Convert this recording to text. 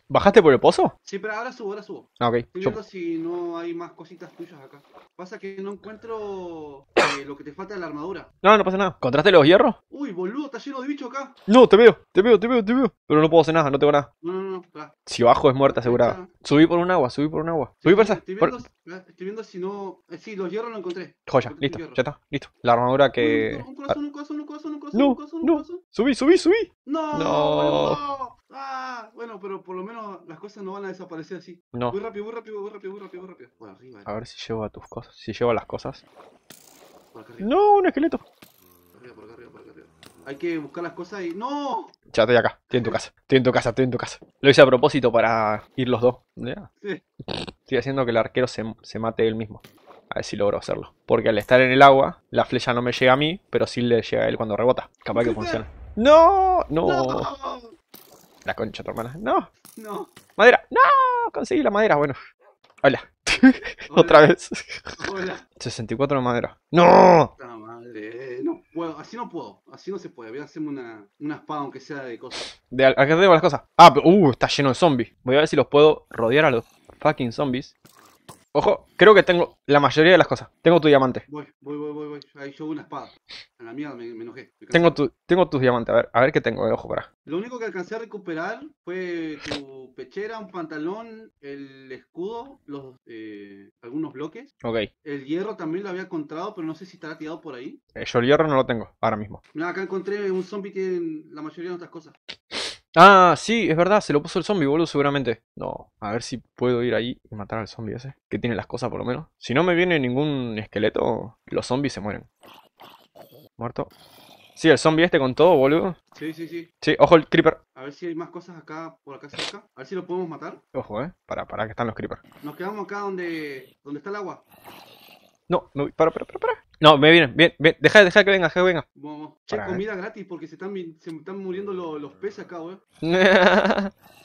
¿Bajaste por el pozo? Sí, pero ahora subo, ahora subo. Ah, ok. Estoy Yo- viendo si no hay más cositas tuyas acá. Pasa que no encuentro eh, lo que te falta de la armadura. No, no pasa nada. ¿Encontraste los hierros? Uy, boludo, está lleno de bichos acá. No, te veo, te veo, te veo, te veo. Pero no puedo hacer nada, no tengo nada. No, no, no. Si bajo es muerte asegurada. Subí por un agua, subí por un agua. Subí por esa. Estoy por- viendo, estoy viendo si no. eh, sí, los hierros lo encontré. Joya, Encontré listo, hierro. ya está, listo. La armadura que. Un corazón, un corazón, un corazón, un corazón, No, un corazón, un no. Subí, subí, subí. No, No. Ah, bueno, pero por lo menos las cosas no van a desaparecer así. No. Muy rápido, muy rápido, muy rápido, muy rápido, muy rápido. Por arriba, A ver si llevo a tus cosas. Si llevo las cosas. por acá arriba, No, un esqueleto. por arriba, por acá arriba, por acá arriba. Hay que buscar las cosas y. ¡No! Ya estoy acá, estoy en tu casa. Estoy en tu casa, estoy en tu casa. Lo hice a propósito para ir los dos. Ya. Sí. Estoy haciendo que el arquero se, se mate él mismo. A ver si logro hacerlo. Porque al estar en el agua, la flecha no me llega a mí, pero sí le llega a él cuando rebota. Capaz que funciona. ¡No! ¡No! ¡No! La concha, tu hermana. ¡No! No. ¡Madera! ¡No! Conseguí la madera, bueno. Hola. Hola, Otra vez. Hola. 64 de madera. ¡No! Madre, eh, no puedo, así no puedo, así no se puede. Voy a hacerme una, una espada aunque sea de cosas. De, acá tengo las cosas. Ah, pero, uh, está lleno de zombies. Voy a ver si los puedo rodear a los. fucking zombies. Ojo, creo que tengo la mayoría de las cosas. Tengo tu diamante. Voy, voy, voy, voy, voy. Ahí yo una espada. A la mierda, me, me enojé. me. Tengo, tu, tengo tus diamantes. A ver, a ver qué tengo. eh, Ojo, para. Lo único que alcancé a recuperar fue tu pechera, un pantalón, el escudo, los eh, algunos bloques. Ok. El hierro también lo había encontrado, pero no sé si estará tirado por ahí. Eh, yo el hierro no lo tengo ahora mismo. Mira, acá encontré un zombie que tiene la mayoría de otras cosas. Ah, sí, es verdad. Se lo puso el zombie, boludo, seguramente. No, a ver si puedo ir ahí y matar al zombie ese. Que tiene las cosas por lo menos. Si no me viene ningún esqueleto, los zombies se mueren. Muerto. Sí, el zombie este con todo, boludo. Sí, sí, sí. Sí, ojo el creeper. A ver si hay más cosas acá, por acá cerca. A ver si lo podemos matar. Ojo, eh. Para, para que están los creepers. Nos quedamos acá donde, donde está el agua. No, me voy. Para, para, para, para. No, me vienen. Bien, bien. Deja, deja que venga, deja que venga. Vamos. Che, Para, eh. comida gratis porque se están, se están muriendo lo- los peces acá, weón.